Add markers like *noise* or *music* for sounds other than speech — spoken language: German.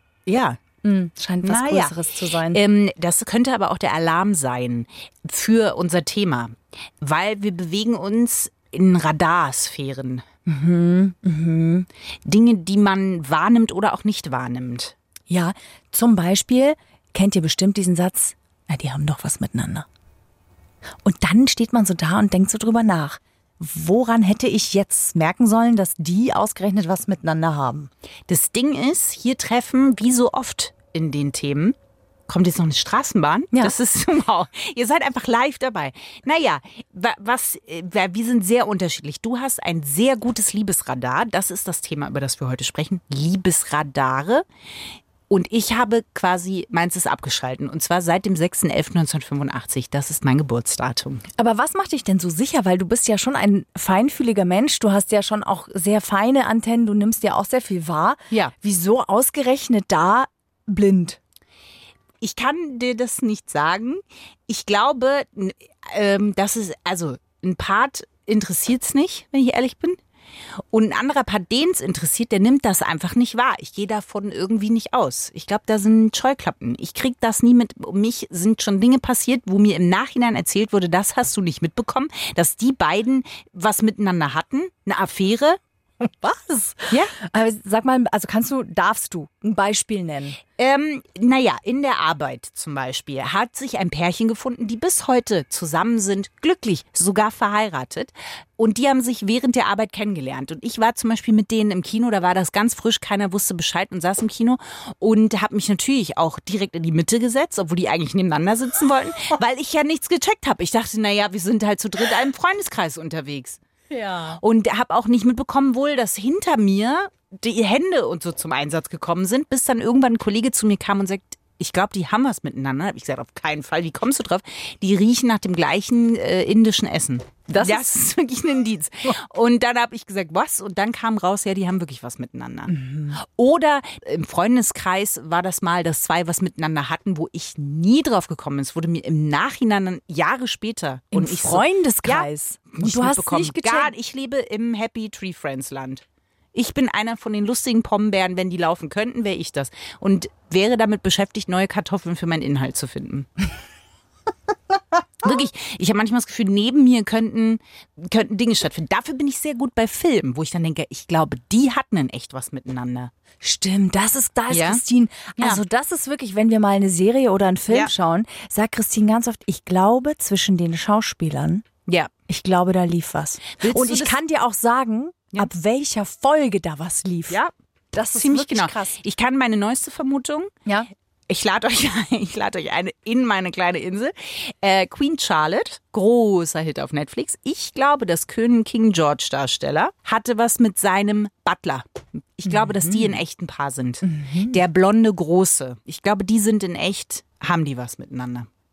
Ja. Hm, Scheint was was Größeres Größeres zu sein. Ähm, das könnte aber auch der Alarm sein für unser Thema, weil wir bewegen uns in Radarsphären. Dinge, die man wahrnimmt oder auch nicht wahrnimmt. Ja, zum Beispiel kennt ihr bestimmt diesen Satz, na, die haben doch was miteinander. Und dann steht man so da und denkt so drüber nach. Woran hätte ich jetzt merken sollen, dass die ausgerechnet was miteinander haben? Das Ding ist, hier treffen, wie so oft in den Themen, kommt jetzt noch eine Straßenbahn. Ja. Das ist *laughs* wow. Ihr seid einfach live dabei. Naja, wa- was, äh, wa- wir sind sehr unterschiedlich. Du hast ein sehr gutes Liebesradar. Das ist das Thema, über das wir heute sprechen. Liebesradare. Und ich habe quasi meins ist abgeschalten. Und zwar seit dem 6.11.1985. Das ist mein Geburtsdatum. Aber was macht dich denn so sicher? Weil du bist ja schon ein feinfühliger Mensch. Du hast ja schon auch sehr feine Antennen. Du nimmst ja auch sehr viel wahr. Ja. Wieso ausgerechnet da blind? Ich kann dir das nicht sagen. Ich glaube, n- ähm, dass es, also ein Part interessiert's nicht, wenn ich ehrlich bin. Und ein anderer Part, den's interessiert, der nimmt das einfach nicht wahr. Ich gehe davon irgendwie nicht aus. Ich glaube, da sind Scheuklappen. Ich krieg das nie mit. Um mich sind schon Dinge passiert, wo mir im Nachhinein erzählt wurde, das hast du nicht mitbekommen, dass die beiden was miteinander hatten, eine Affäre. Was? Ja. Aber sag mal, also kannst du, darfst du ein Beispiel nennen? Ähm, naja, in der Arbeit zum Beispiel hat sich ein Pärchen gefunden, die bis heute zusammen sind, glücklich, sogar verheiratet. Und die haben sich während der Arbeit kennengelernt. Und ich war zum Beispiel mit denen im Kino, da war das ganz frisch, keiner wusste Bescheid und saß im Kino und habe mich natürlich auch direkt in die Mitte gesetzt, obwohl die eigentlich nebeneinander sitzen wollten, weil ich ja nichts gecheckt habe. Ich dachte, naja, wir sind halt zu dritt einem Freundeskreis unterwegs. Ja. Und habe auch nicht mitbekommen wohl, dass hinter mir die Hände und so zum Einsatz gekommen sind, bis dann irgendwann ein Kollege zu mir kam und sagt, ich glaube, die haben was miteinander. Hab ich gesagt, auf keinen Fall. Wie kommst du drauf? Die riechen nach dem gleichen äh, indischen Essen. Das Das, ist, wirklich ein Indiz. Und dann habe ich gesagt, was? Und dann kam raus, ja, die haben wirklich was miteinander. Oder im Freundeskreis war das mal, dass zwei was miteinander hatten, wo ich nie drauf gekommen bin. Es wurde mir im Nachhinein dann Jahre später Im und ich so, Freundeskreis. ja, und du hast mitbekommen. nicht gecheckt. Gar, ich lebe im Happy Tree Friends Land. Ich bin einer von den lustigen Pombeeren, wenn die laufen könnten, wäre ich das. Und wäre damit beschäftigt, neue Kartoffeln für meinen Inhalt *laughs* zu finden. Wirklich, ich habe manchmal das Gefühl, neben mir könnten, könnten Dinge stattfinden. Dafür bin ich sehr gut bei Filmen, wo ich dann denke, ich glaube, die hatten in echt was miteinander. Stimmt, das ist, da ist Ja? Christine. Ja. Also das ist wirklich, wenn wir mal eine Serie oder einen Film Ja. schauen, sagt Christine ganz oft, ich glaube zwischen den Schauspielern, Ja. ich glaube, da lief was. Willst Und du ich das- kann dir auch sagen, Ja. ab welcher Folge da was lief. Ja, das ist ziemlich wirklich genau. krass. Ich kann meine neueste Vermutung, Ja. Ich lade euch, ein, *laughs* ich lade euch eine in meine kleine Insel. Äh, Queen Charlotte, großer Hit auf Netflix. Ich glaube, das König King George Darsteller hatte was mit seinem Butler. Ich glaube, dass Mhm. die in echt ein Paar sind. Der blonde Große. Ich glaube, die sind in echt, haben die was miteinander.